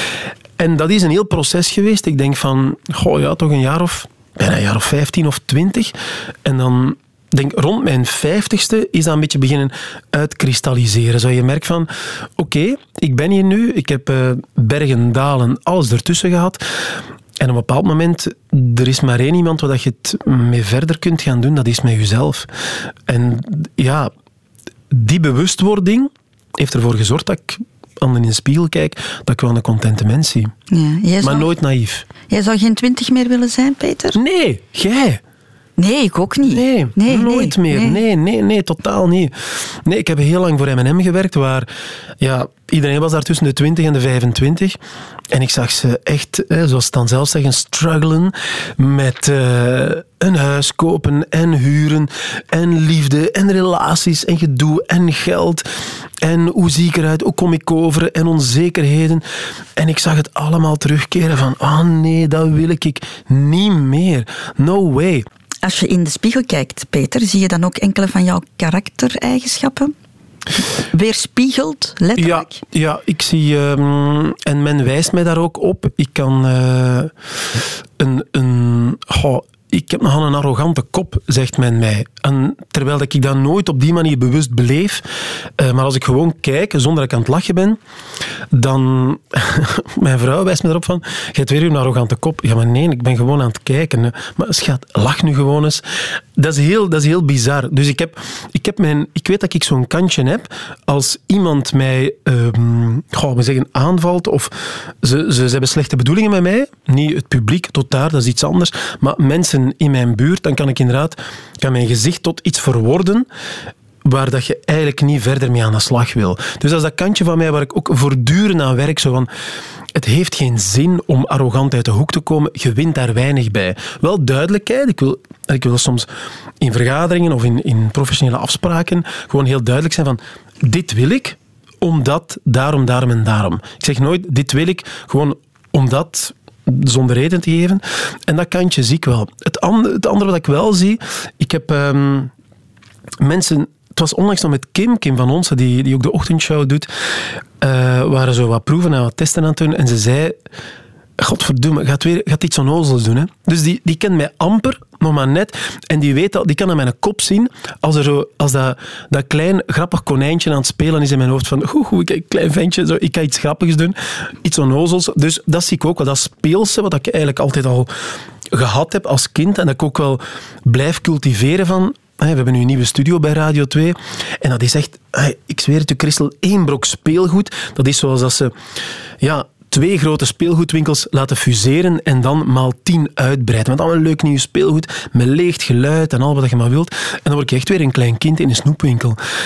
En dat is een heel proces geweest. Ik denk van, goh ja, toch een jaar of, bijna een jaar of 15 of 20. En dan denk rond mijn vijftigste is dat een beetje beginnen uitkristalliseren. Zo je merkt van, oké, ik ben hier nu, ik heb uh, bergen, dalen, alles ertussen gehad. En op een bepaald moment, er is maar één iemand waar je het mee verder kunt gaan doen, dat is met jezelf. En ja, die bewustwording heeft ervoor gezorgd dat ik aan in de spiegel kijk, dat ik wel een contente mens zie. Ja, maar nooit naïef. Jij zou geen twintig meer willen zijn, Peter? Nee, jij. Nee, ik ook niet. Nee, nee nooit meer. Nee. nee. nee, totaal niet. Nee, ik heb heel lang voor M&M gewerkt, waar ja, iedereen was daar tussen de 20 en de 25. En ik zag ze echt, zoals ze dan zelf zeggen, struggelen met uh, een huis kopen en huren en liefde en relaties en gedoe en geld. En hoe zie ik eruit, hoe kom ik over en onzekerheden. En ik zag het allemaal terugkeren van, ah oh nee, dat wil ik niet meer. No way. Als je in de spiegel kijkt, Peter, zie je dan ook enkele van jouw karaktereigenschappen? Weerspiegeld, letterlijk? Ja, ja ik zie, um, en men wijst mij daar ook op. Ik kan uh, een, een ik heb nogal een arrogante kop, zegt men mij. En terwijl ik dat nooit op die manier bewust beleef. Uh, maar als ik gewoon kijk, zonder dat ik aan het lachen ben, dan... Mijn vrouw wijst me erop van, je weer een arrogante kop. Ja, maar nee, ik ben gewoon aan het kijken. Maar schat, lach nu gewoon eens. Dat is heel, dat is heel bizar. Dus ik, heb, ik, heb mijn, ik weet dat ik zo'n kantje heb. Als iemand mij um, we zeggen, aanvalt of ze, ze, ze hebben slechte bedoelingen met mij, niet het publiek tot daar, dat is iets anders, maar mensen in mijn buurt, dan kan ik inderdaad kan mijn gezicht tot iets verworden waar dat je eigenlijk niet verder mee aan de slag wil. Dus dat is dat kantje van mij waar ik ook voortdurend aan werk. Zo van, het heeft geen zin om arrogant uit de hoek te komen. Je wint daar weinig bij. Wel duidelijkheid. Ik wil, ik wil soms in vergaderingen of in, in professionele afspraken gewoon heel duidelijk zijn van dit wil ik, omdat, daarom, daarom en daarom. Ik zeg nooit dit wil ik, gewoon omdat zonder reden te geven. En dat kantje zie ik wel. Het, andere, het andere wat ik wel zie, ik heb ehm, mensen het was onlangs nog met Kim, Kim van Onsen, die, die ook de ochtendshow doet, uh, waren zo wat proeven en wat testen aan het doen. En ze zei, godverdomme, gaat, weer, gaat iets onnozels doen. Hè? Dus die, die kent mij amper, nog maar net. En die weet dat, die kan aan mijn kop zien als, er zo, als dat, dat klein grappig konijntje aan het spelen is in mijn hoofd. Van, hoe, ik, klein ventje, zo, ik ga iets grappigs doen. Iets onnozels. Dus dat zie ik ook wel. Dat speelse, wat ik eigenlijk altijd al gehad heb als kind. En dat ik ook wel blijf cultiveren van we hebben nu een nieuwe studio bij Radio 2. En dat is echt, ik zweer het u, Christel, één brok speelgoed. Dat is zoals dat ze ja, twee grote speelgoedwinkels laten fuseren en dan maal tien uitbreiden. Met allemaal leuk nieuw speelgoed, met leeg geluid en al wat je maar wilt. En dan word ik echt weer een klein kind in een snoepwinkel.